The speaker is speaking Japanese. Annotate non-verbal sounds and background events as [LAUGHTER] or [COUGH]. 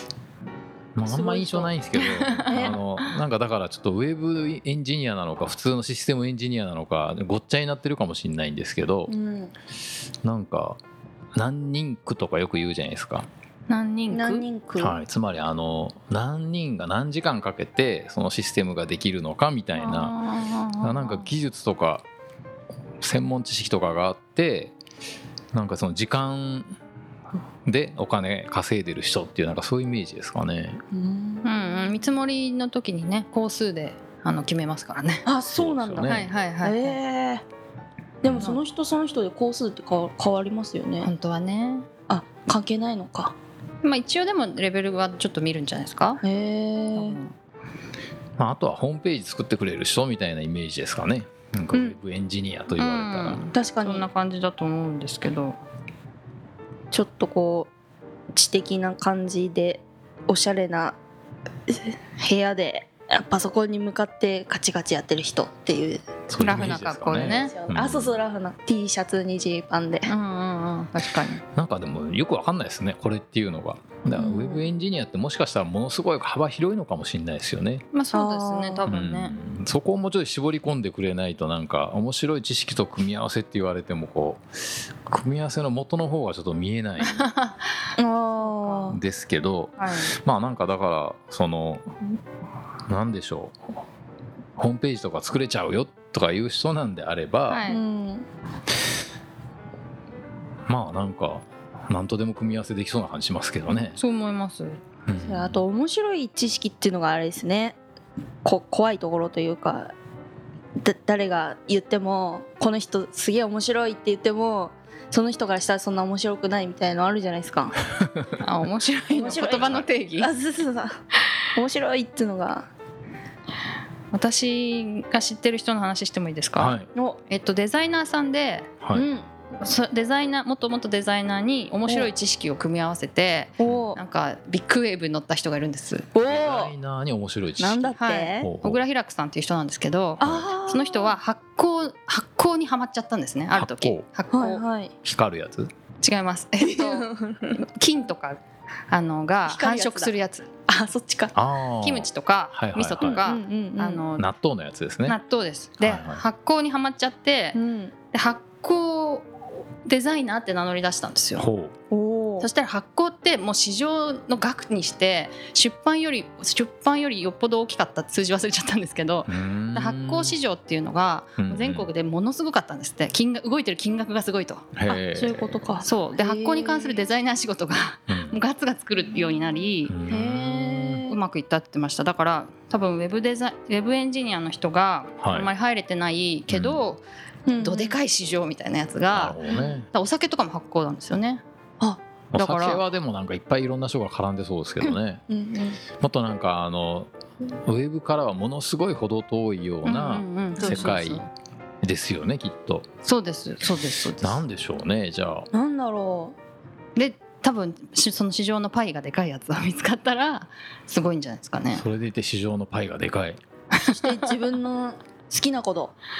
まあ、あすごい人んま印象ないんで [LAUGHS] すけどあのなんかだからちょっとウェブエンジニアなのか普通のシステムエンジニアなのかごっちゃになってるかもしれないんですけどうんなんか何人区とかよく言うじゃないですか、何人何人くはい、つまりあの何人が何時間かけてそのシステムができるのかみたいな。なあなんか技術とか専門知識とかがあってなんかその時間でお金稼いでる人っていうなんかそういうイメージですかね。うんうんうん、見積もりの時にね工数であの決めますからね。あそうなんだそうですよねはいはいはい、へえでもその人その人で工数って変わ変わりますよね本当はね、あ関係ないのかまあ、一応でもレベルはちょっと見るんじゃないですか、多へえ分まあ、あとはホームページ作ってくれる人みたいなイメージですかね。なんかウうんェブエンジニアと言われたら、うん確かそんなに感じだと思うんですけどちょっとこう知的な感じでおしゃれなえ部屋でパソコンに向かってガチガチやってる人っていうそういうライメフーなジです格好かでね。ね。うんあそうそうラフな T シャツにジーパンでうんうんうん、確かになんかでもよくわかんないですねこれっていうのが。だからうウんェブエンジニアってもしかしたらものすごい幅広いのかもしれないですよね。まあそうですあねー多分ね、うんそこをもうちょい絞り込んでくれないとなんか面白い知識と組み合わせって言われてもこう組み合わせの元の方がちょっと見えないあんですけど [LAUGHS] はい、まあなんかだからその何でしょうホームページとか作れちゃうよとかいう人なんであれば、はいうんまあなんか何とでも組み合わせできそうな感じしますけどね。そう思いますうんそれあと面白い知識っていうのがあれですねこ怖いところというかだ誰が言ってもこの人すげえ面白いって言ってもその人からしたらそんな面白くないみたいのあるじゃないですかあ面白いの面白い言葉の定義あそうそうそう面白いっていうのが私が知ってる人の話してもいいですか、はいの、えっとデザイナーさんではい、うんそデザイナーもっともっとデザイナーに面白い知識を組み合わせておーなんかビッグウェーブに乗った人がいるんですおデザイーナーに面白い知なん識だって、はいほうほう小倉ひらくさんっていう人なんですけどあーその人は発酵発酵にはまっちゃったんですねある時発発酵はいはい光るやつ違います。えっ [LAUGHS] [LAUGHS] と菌とかあのが繁光るやつだ殖するやつ、あそっちかあ [LAUGHS] ーキムチとかはいはいはい味噌とか、ああの納豆のやつですね納豆です。で、はいはい発酵にはまっちゃって、うんで発酵デザイナーって名乗り出したんですよ。ほおおそしたら発行ってもう市場の額にして出版より出版よりよっぽど大きかった数字忘れちゃったんですけどううーん発行市場っていうのがうん全国でものすごかったんですって金額動いてる金額がすごいとへーそういうことかそうでへー発行に関するデザイナー仕事が [LAUGHS] うんもうガツガツ来るようになりうへんうまくいったって言ってましただから多分ウェブデザインウェブエンジニアの人がはいあんまり入れてないけど、えどでかい市場みたいなやつなるがほ。どねだからお酒とかも発行なんですよね。だだかからら酒はでもなんかいっぱいいろんな人が絡んでそうですけどねうんうんもっとなんかあのウェブからはものすごい程遠いようなうんうんうんそう世界そうそうですよねきっとそうですそうですそうです。なんでしょうねじゃあなんだろで多分しその市場のパイがでかいやつが見つかったらすごいんじゃないですかねそれでいて市場のパイがでかいうそして自分の好きなこと